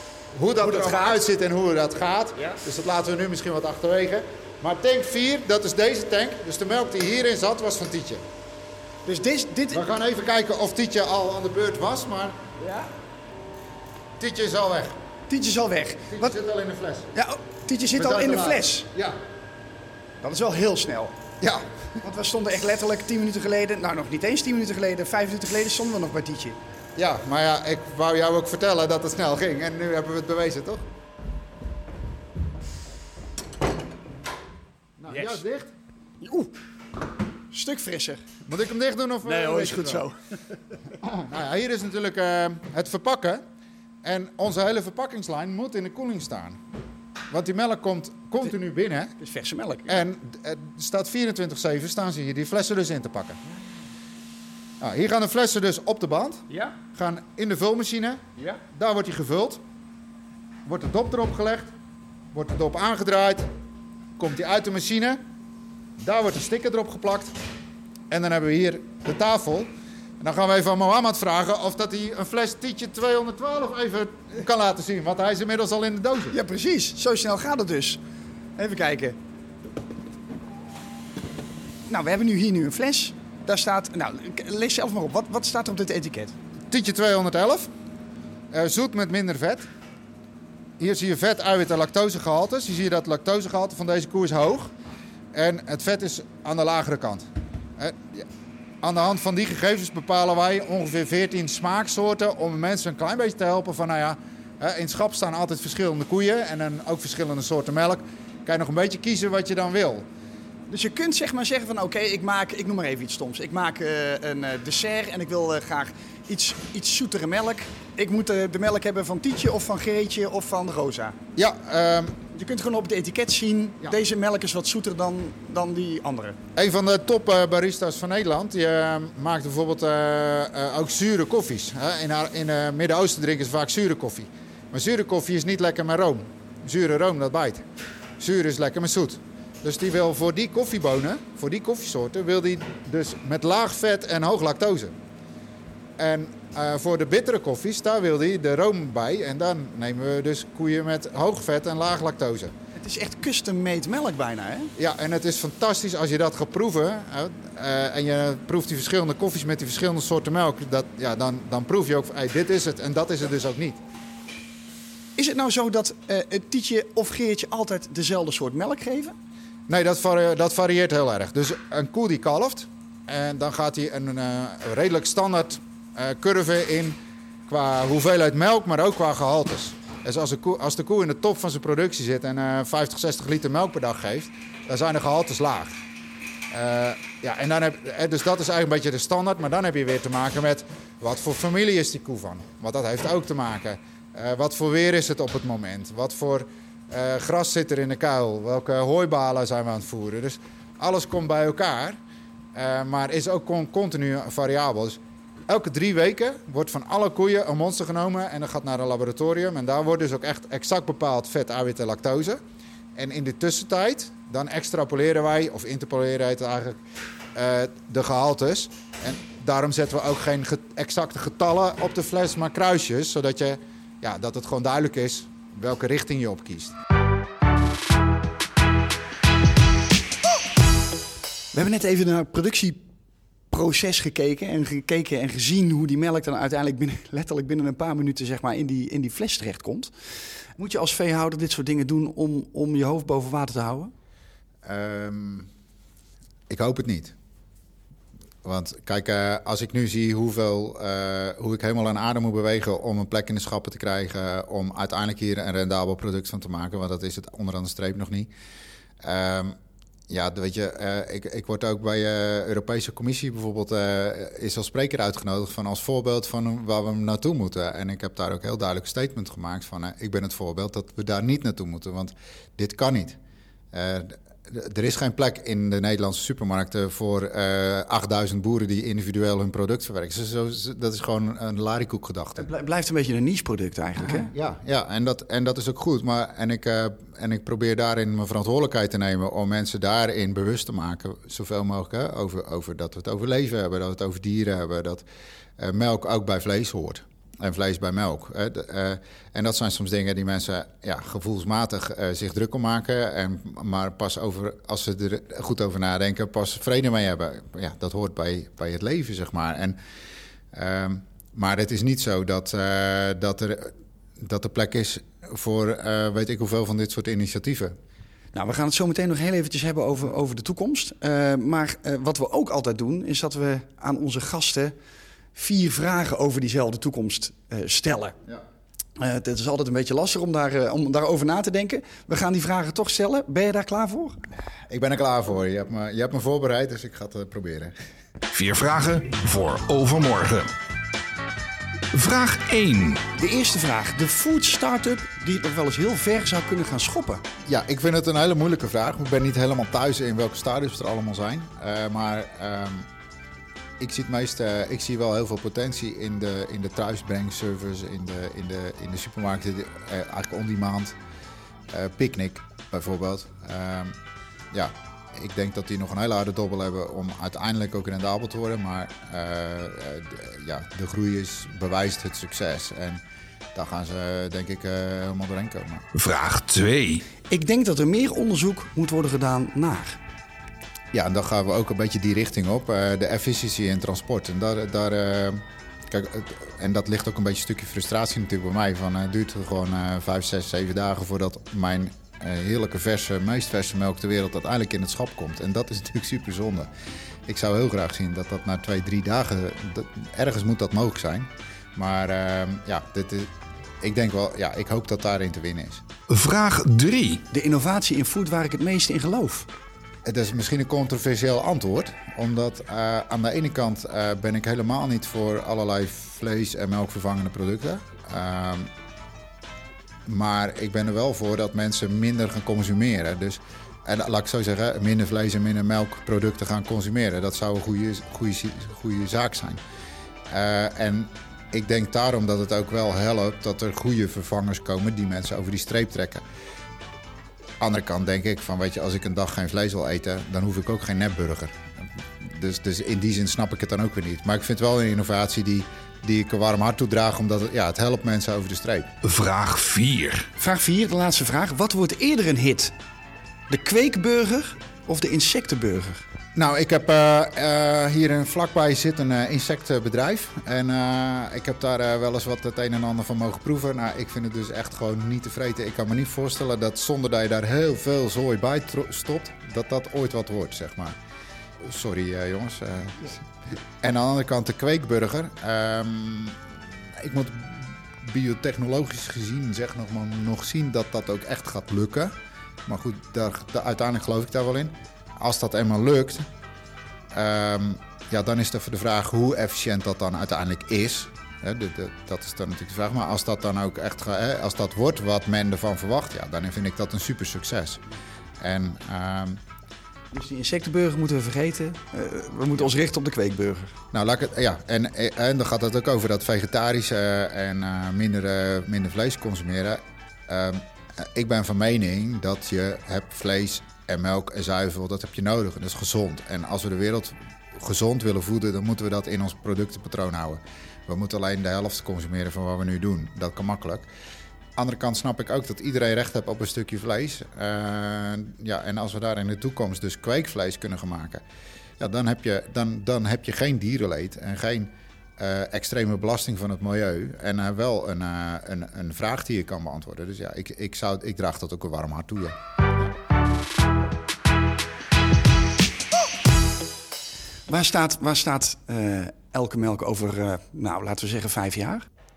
hoe dat Hoe dat er gaat. uitziet en hoe dat gaat. Ja. Dus dat laten we nu misschien wat achterwege. Maar tank 4, dat is deze tank. Dus de melk die hierin zat, was van Tietje. Dus dit... dit We gaan even kijken of Tietje al aan de beurt was, maar ja? Tietje is al weg. Tietje is al weg. Tietje Wat? zit al in de fles. Ja, oh, Tietje zit al in de laat. fles. Ja. Dat is wel heel snel. Ja. Want we stonden echt letterlijk 10 minuten geleden... Nou, nog niet eens 10 minuten geleden. 5 minuten geleden stonden we nog bij Tietje. Ja, maar ja, ik wou jou ook vertellen dat het snel ging. En nu hebben we het bewezen, toch? Nou, Yes. ja, is dicht. Oeh, stuk frisser. Moet ik hem dicht doen? Of Nee eh, hoor, is goed wel? zo. Nou ja, hier is natuurlijk eh, het verpakken. En onze hele verpakkingslijn moet in de koeling staan. Want die melk komt continu binnen. Het is verse melk. En eh, er staat 24-7 staan ze hier die flessen dus in te pakken. Nou, hier gaan de flessen dus op de band. Ja? Gaan in de vulmachine. Ja? Daar wordt hij gevuld. Wordt de dop erop gelegd. Wordt de dop aangedraaid. Komt hij uit de machine. Daar wordt de sticker erop geplakt. En dan hebben we hier de tafel. En dan gaan we even aan Mohammed vragen of dat hij een fles Tietje 212 even kan laten zien. Want hij is inmiddels al in de doos. Ja, precies. Zo snel gaat het dus. Even kijken. Nou, we hebben nu hier nu een fles. Daar staat... Nou, lees zelf maar op. Wat, wat staat er op dit etiket? Tietje 211. Eh, zoet met minder vet. Hier zie je vet, eiwit en lactosegehaltes. Hier zie je dat het lactosegehalte van deze koe is hoog. En het vet is aan de lagere kant. Ja. Aan de hand van die gegevens bepalen wij ongeveer 14 smaaksoorten om mensen een klein beetje te helpen van, nou ja, in het schap staan altijd verschillende koeien en dan ook verschillende soorten melk. Kan je nog een beetje kiezen wat je dan wil. Dus je kunt zeg maar zeggen van oké, ik maak, ik noem maar even iets stoms. Ik maak eh, een eh, dessert en ik wil eh, graag iets, iets zoetere melk. Ik moet de melk hebben van Tietje of van Geetje of van Rosa. Ja, ehm, Je kunt gewoon op het etiket zien, Ja. deze melk is wat zoeter dan, dan die andere. Een van de top eh, baristas van Nederland, die eh, maakt bijvoorbeeld eh, eh, ook zure koffies. Hè. In, haar- in het Midden-Oosten drinken ze vaak zure koffie. Maar zure koffie is niet lekker met room. Zure room, dat bijt. Zuur is lekker met zoet. Dus die wil voor die koffiebonen, voor die koffiesoorten, wil die dus met laag vet en hoog lactose. En eh, voor de bittere koffies, daar wil hij de room bij. En dan nemen we dus koeien met hoog vet en laag lactose. Het is echt custom-made melk bijna hè? Ja, en het is fantastisch als je dat gaat proeven. eh, en je proeft die verschillende koffies met die verschillende soorten melk. Dat, ja, dan, dan proef je ook hey, dit is het en dat is het dus ook niet. Is het nou zo dat eh, het Tietje of Geertje altijd dezelfde soort melk geven? Nee, dat, dat varieert heel erg. Dus een koe die kalft. En dan gaat hij een redelijk standaard curve in qua hoeveelheid melk, maar ook qua gehaltes. Dus als, een koe, als de koe in de top van zijn productie zit en eh 50, 60 liter melk per dag geeft, dan zijn de gehaltes laag. Eh, ja, en dan heb, eh, dus dat is eigenlijk een beetje de standaard. Maar dan heb je weer te maken met wat voor familie is die koe van. Want dat heeft ook te maken. Eh, wat voor weer is het op het moment? Wat voor eh, gras zit er in de kuil? Welke hooibalen zijn we aan het voeren? Dus alles komt bij elkaar. eh, maar is ook con- continu variabel. Elke drie weken wordt van alle koeien een monster genomen en dat gaat naar een laboratorium. En daar wordt dus ook echt exact bepaald vet, eiwit en lactose. En in de tussentijd, dan extrapoleren wij, of interpoleren heet het eigenlijk, eh, de gehaltes. En daarom zetten we ook geen ge- exacte getallen op de fles, maar kruisjes. Zodat je, ja, dat het gewoon duidelijk is welke richting je op kiest. We hebben net even naar het productieproces gekeken en gekeken en gezien hoe die melk dan uiteindelijk binnen, letterlijk binnen een paar minuten zeg maar, in, die, in die fles terechtkomt. Moet je als veehouder dit soort dingen doen om, om je hoofd boven water te houden? Ehm, ik hoop het niet. Want kijk, eh, als ik nu zie hoeveel, eh, hoe ik helemaal aan adem moet bewegen om een plek in de schappen te krijgen, om uiteindelijk hier een rendabel product van te maken, want dat is het onderaan de streep nog niet. Ehm, ja, weet je, eh, ik, ik word ook bij de Europese Commissie bijvoorbeeld, eh, is als spreker uitgenodigd van als voorbeeld van waar we naartoe moeten. En ik heb daar ook heel duidelijk statement gemaakt van, eh, ik ben het voorbeeld dat we daar niet naartoe moeten, want dit kan niet. Eh, er is geen plek in de Nederlandse supermarkten voor eh 8000 boeren die individueel hun product verwerken. Zo- dat is gewoon een larikoekgedachte. Het blij- blijft een beetje een niche-product eigenlijk. Hè? Ja, ja en, dat, en dat is ook goed. Maar, en, ik, eh, en ik probeer daarin mijn verantwoordelijkheid te nemen om mensen daarin bewust te maken, zoveel mogelijk, hè, over, over dat we het over leven hebben, dat we het over dieren hebben, dat eh, melk ook bij vlees hoort. En vlees bij melk. Uh, en dat zijn soms dingen die mensen ja, gevoelsmatig uh, zich druk om maken. En, maar pas over, als ze er goed over nadenken, pas vrede mee hebben. Ja, dat hoort bij, bij het leven, zeg maar. En, uh, maar het is niet zo dat, uh, dat, er, dat er plek is voor weet ik hoeveel van dit soort initiatieven. Nou, we gaan het zo meteen nog heel eventjes hebben over, over de toekomst. maar wat we ook altijd doen, is dat we aan onze gasten vier vragen over diezelfde toekomst uh, stellen. Ja. Uh, het is altijd een beetje lastig om, daar, uh, om daarover na te denken. We gaan die vragen toch stellen. Ben je daar klaar voor? Ik ben er klaar voor. Je hebt me, je hebt me voorbereid, dus ik ga het proberen. Vier vragen voor overmorgen. Vraag 1. De eerste vraag. De food startup die het nog wel eens heel ver zou kunnen gaan schoppen. Ja, ik vind het een hele moeilijke vraag. Ik ben niet helemaal thuis in welke start-ups er allemaal zijn. maar... Ehm, ik zie het meest, uh, ik zie wel heel veel potentie in de, in de thuisbrengservice, in de, in de, in de supermarkten, uh, eigenlijk on-demand. Uh, Picnic bijvoorbeeld. Ehm, ja, ik denk dat die nog een hele harde dobbel hebben om uiteindelijk ook rendabel te worden. Maar de, ja, de groei is, bewijst het succes. En daar gaan ze denk ik helemaal doorheen komen. Vraag 2. Ik denk dat er meer onderzoek moet worden gedaan naar ja, en dan gaan we ook een beetje die richting op. Uh, de efficiëntie in transport. En, daar, daar, uh, kijk, en dat ligt ook een beetje een stukje frustratie natuurlijk bij mij. Van, het duurt gewoon uh, vijf, zes, zeven dagen voordat mijn heerlijke verse, meest verse melk ter wereld uiteindelijk in het schap komt. En dat is natuurlijk super zonde. Ik zou heel graag zien dat dat na twee, drie dagen, dat, ergens moet dat mogelijk zijn. Maar ja, dit, ik denk wel, ja, ik hoop dat daarin te winnen is. Vraag 3. De innovatie in food waar ik het meest in geloof. Het is misschien een controversieel antwoord, omdat uh, aan de ene kant uh, ben ik helemaal niet voor allerlei vlees- en melkvervangende producten. Uh, maar ik ben er wel voor dat mensen minder gaan consumeren. Dus, en laat ik zo zeggen, minder vlees en minder melkproducten gaan consumeren. Dat zou een goede, goede, goede zaak zijn. Uh, en ik denk daarom dat het ook wel helpt dat er goede vervangers komen die mensen over die streep trekken andere kant denk ik van, weet je, als ik een dag geen vlees wil eten, dan hoef ik ook geen nepburger. Dus, dus in die zin snap ik het dan ook weer niet. Maar ik vind wel een innovatie die, die ik een warm hart toedraag, omdat het, ja, het helpt mensen over de streep. Vraag 4. Vraag 4, de laatste vraag. Wat wordt eerder een hit? De kweekburger of de insectenburger? Nou, ik heb uh, uh, hier een vlakbij zit een uh, insectenbedrijf. En ik heb daar wel eens wat het een en ander van mogen proeven. Nou, ik vind het dus echt gewoon niet te vreten. Ik kan me niet voorstellen dat zonder dat je daar heel veel zooi bij stopt, dat dat ooit wat wordt, zeg maar. Sorry jongens. En aan de andere kant de kweekburger. Um, ik moet biotechnologisch gezien zeg nog, maar, nog zien dat dat ook echt gaat lukken. Maar goed, daar, daar, uiteindelijk geloof ik daar wel in als dat eenmaal lukt, um, ja, dan is er de vraag hoe efficiënt dat dan uiteindelijk is. de, de, dat is dan natuurlijk de vraag. Maar als dat dan ook echt als dat wordt wat men ervan verwacht, ja, dan vind ik dat een super succes. En, um, dus die insectenburger moeten we vergeten. Uh, we moeten ons richten op de kweekburger. Nou, laat ik het, ja, en, en dan gaat het ook over dat vegetarische en uh, minder, uh, minder vlees consumeren. Um, ik ben van mening dat je hebt vlees en melk en zuivel, dat heb je nodig. dat is gezond. En als we de wereld gezond willen voeden, dan moeten we dat in ons productenpatroon houden. We moeten alleen de helft consumeren van wat we nu doen. Dat kan makkelijk. Andere kant snap ik ook dat iedereen recht heeft op een stukje vlees. Uh, ja, en als we daar in de toekomst dus kweekvlees kunnen gaan maken, ja, dan, heb je, dan, dan heb je geen dierenleed en geen uh, extreme belasting van het milieu. En uh, wel een, een, een vraag die je kan beantwoorden. Dus ja, ik, ik, zou, ik draag dat ook een warm hart toe. Waar staat, waar staat uh, Elke Melk over, uh, nou, laten we zeggen, vijf jaar?